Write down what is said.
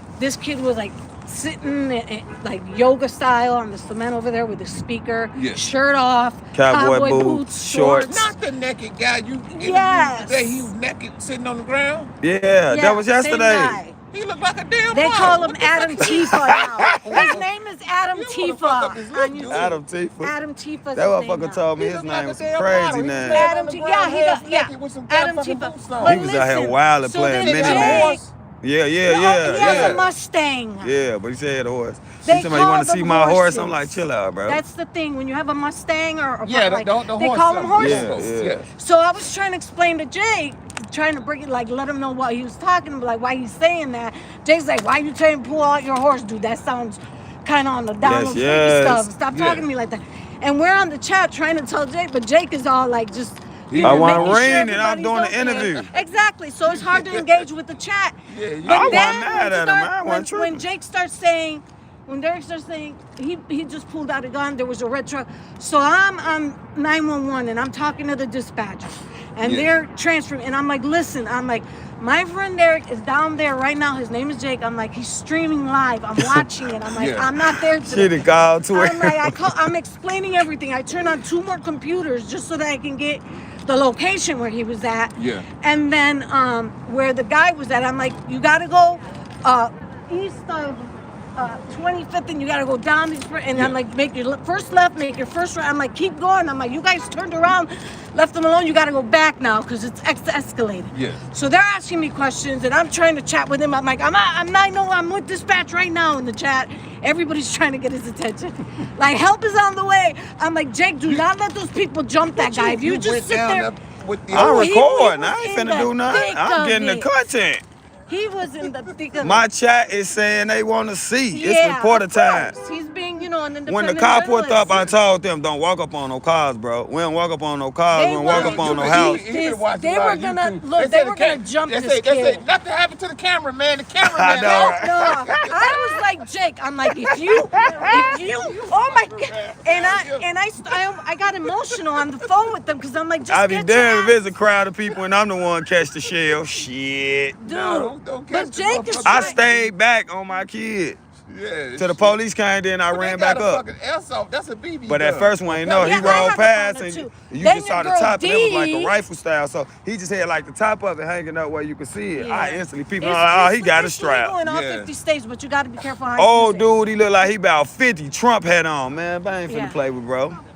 this kid was like sitting eh, eh, like yoga style on the cement over there with the speaker Yeah. shirt off Cowboy boots, shorts. Not the naked guy. You interviewed Yes. today. He was naked sitting on the ground. Yeah, that Yeah, was same yesterday. guy. He looked like a damn They model. call him What the Adam fuck? Tifa now. His name is Adam You wanna fuck Tifa up his on look, YouTube. dude. Adam Tifa. Adam Tifa's That his name motherfucker now. told me He his looked like name a was damn crazy model. He name. said- Adam on the Tifa. ground, Yeah, he half got yeah. naked with some Adam goddamn Tifa. boots on. But He was out here listen, wild and so then playing mini Jake- man. Horse. Yeah, Oh, yeah, yeah, yeah. he has yeah. a Mustang. Yeah, but he said he had a horse. She They told me, you call want to them see my horse? I'm horses. like, chill out, bro. That's the thing when you have a Mustang or, or Yeah, the, like, the, the they horse call them something. horses. Yeah, yeah. So I was trying to explain to Jake, trying to bring it like let him know what he was talking about, like why he's saying that. Jake's like, why you trying to pull out your horse, dude? That sounds kind of on the down Yes, low freaky yes. stuff. Stop Yeah. talking to me like that. And we're on the chat trying to tell Jake, but Jake is all like just. you I know, want making sure rain and I'm everybody's doing the okay. interview. Exactly. So it's hard to engage with the chat. Yeah, you- but I wasn't then mad when at him. start- I wasn't when- tripping. when Jake starts saying, when Derek starts saying, he, he just pulled out a gun. There was a red truck. So I'm on 911 and I'm talking to the dispatcher and Yeah. they're transferring. And I'm like, listen, I'm like, my friend Derek is down there right now. His name is Jake. I'm like, he's streaming live. I'm watching it. I'm like, Yeah. I'm not there She today. done called to I'm like, I her. call, I'm explaining everything. I turn on two more computers just so that I can get the location where he was at. Yeah. And then um, where the guy was at, I'm like, you gotta go uh, east of uh, 25th and you gotta go down these. fir- And I'm Yeah. like, make your le- first left, make your first right. I'm like, keep going. I'm like, you guys turned around, left them alone. You gotta go back now because it's ex- escalated. Yeah. So they're asking me questions and I'm trying to chat with him. I'm like, I'm not, I'm not, no, I'm with dispatch right now in the chat. Everybody's trying to get his attention. Like, help is on the way. I'm like, Jake, do not let those people jump that guy. If you went just sit down there, there with the I'm Oh, he- he was recording. I ain't in finna the do nothing. thick I'm of getting the it. content. he was in the thick of My it. chat is saying they want to see. Yeah, it's reporter of time. course. He's being, you know, an independent When the car pulled up, I journalist. told them, don't walk up on no cars, bro. We don't walk up on no cars. They We don't walk wanted up on to no be- house. They were gonna- look, they were gonna jump they this say, They say, kid. nothing happened to the camera, man. The camera I man. know, out." right? No, I was like Jake. I'm like, if you, if you, oh my god, and I and I, st- I, I got emotional on the phone with them because I'm like, just I be get your damned if ass- it's a crowd of people and I'm the one catch the shell. Shit. dude. No, don't- don't but catch the Jake is motherfucker. I trying- stayed back on my kid. Yeah. Till the police came, then I But they ran got back a up. fucking airsoft. That's a BB. But that gun. first one, you know, he Yeah, I rolled have a past partner and you too. you Then just your saw the girl top and it was like a Dee. rifle style. So he just had like the top of it hanging up where you could see it. Yeah. I instantly peeped. It's- Oh, it's he got a it's legal strap. in all Yeah. 50 states, but you got to be careful how you Oh, use it. dude, he looked like he about 50. Trump hat on, man. I ain't finna Yeah. play with bro.